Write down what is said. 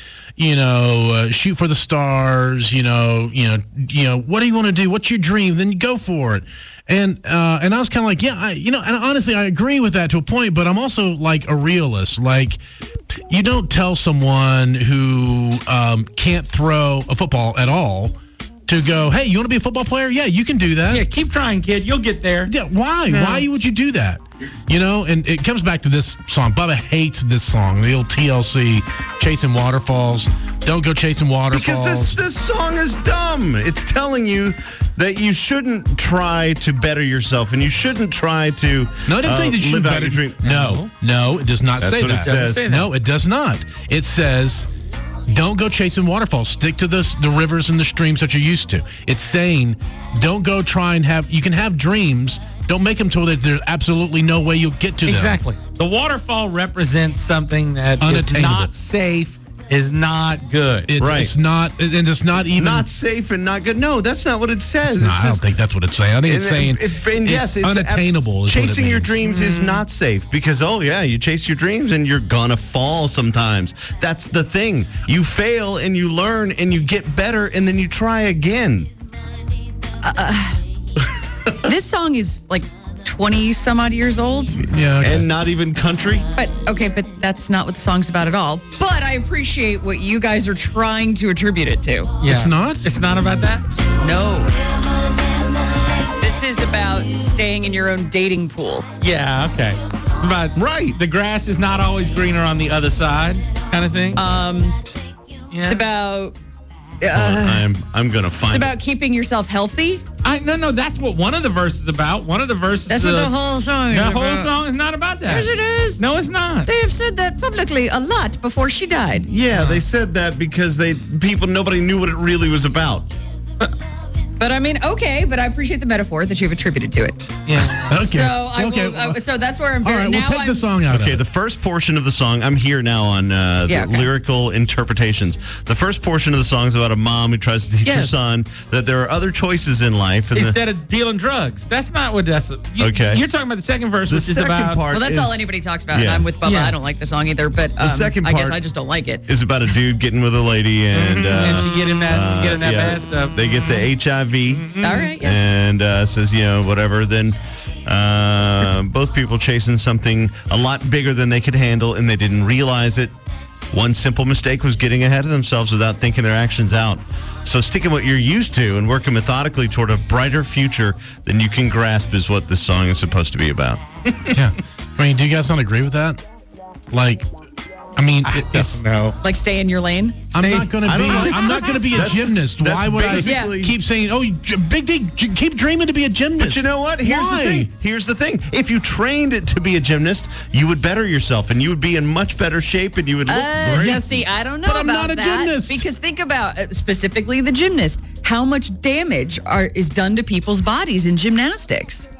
you know, uh, shoot for the stars, you know, you know, you know, what do you want to do? What's your dream? Then you go for it. And uh, and I was kind of like, yeah, I, you know, and honestly, I agree with that to a point, but I'm also like a realist. Like, you don't tell someone who um, can't throw a football at all to go, hey, you want to be a football player? Yeah, you can do that. Yeah, keep trying, kid. You'll get there. Yeah, why? No. Why would you do that? You know, and it comes back to this song. Bubba hates this song, the old TLC, Chasing Waterfalls. Don't go chasing waterfalls. Because this this song is dumb. It's telling you that you shouldn't try to better yourself, and you shouldn't try to no, it doesn't uh, say that you live out better your dream. No, no, it does not That's say what it that. says. Doesn't say No, it does not. It says don't go chasing waterfalls. Stick to the the rivers and the streams that you're used to. It's saying don't go try and have you can have dreams. Don't make them to where there's absolutely no way you'll get to them. Exactly. The waterfall represents something that is Unattainable. not safe, is not good. It's, Right. it's not, and it's not even. not safe and not good. No, that's not what it says. No, it I don't says think that's what it's saying. I think it's saying and- and- and yes, it's abs- unattainable. is what it chasing your means. dreams is Mm. not safe because oh yeah, you chase your dreams and you're gonna fall sometimes. That's the thing. You fail and you learn and you get better and then you try again. This song is like 20 some odd years old. Yeah, okay. And not even country. But okay, but that's not what the song's about at all. But I appreciate what you guys are trying to attribute it to. Yeah. it's not? It's not about that. No. This is about staying in your own dating pool. Yeah. Okay. It's about Right. The grass is not always greener on the other side, kind of thing. Um, yeah. It's about Uh. I'm I'm gonna it's find about keeping yourself healthy. I, no, no. That's what one of the verses is about. One of the verses. That's what uh, the whole song is The whole about. song is not about that. Yes, it is. No, it's not. They have said that publicly a lot before she died. Yeah, Uh-huh. they said that because they people nobody knew what it really was about. But I mean, okay, but I appreciate the metaphor that you've attributed to it. Yeah. Okay. So I okay. will, I- so that's where I'm All very right, now we'll take I'm, the song out. Okay, of it. the first portion of the song, I'm here now on uh, the Yeah, okay. lyrical interpretations. The first portion of the song is about a mom who tries to teach her Yes. son that there are other choices in life. And the, Instead of dealing drugs. That's not what that's. You, Okay. You're talking about the second verse, the which second is about. part Well, that's is, all anybody talks about. Yeah. And I'm with Bubba. Yeah. I don't like the song either, but um, second I guess part I just don't like it. is about a dude getting with a lady and. Uh, Mm-hmm. and she get him that. she get him that yeah, bad stuff. Mm-hmm. They get the HIV. All right, yes. and uh, says, you know, whatever. Then uh, both people chasing something a lot bigger than they could handle, and they didn't realize it. One simple mistake was getting ahead of themselves without thinking their actions out. So sticking what you're used to and working methodically toward a brighter future than you can grasp is what this song is supposed to be about. yeah. I mean, do you guys not agree with that? Like, I mean, if- if- no. Like stay in your lane. I'm not going to I be. don't like- I'm not going to be a That's- gymnast. that's Why would I basically- Yeah. keep saying, "Oh, you- big D, j- keep dreaming to be a gymnast"? But you know what? Here's Why? the thing. Here's the thing. If you trained it to be a gymnast, you would better yourself, and you would be in much better shape, and you would look Uh, great. now, see, I don't know But I'm about not a that gymnast. because think about uh, specifically the gymnast. How much damage are is done to people's bodies in gymnastics?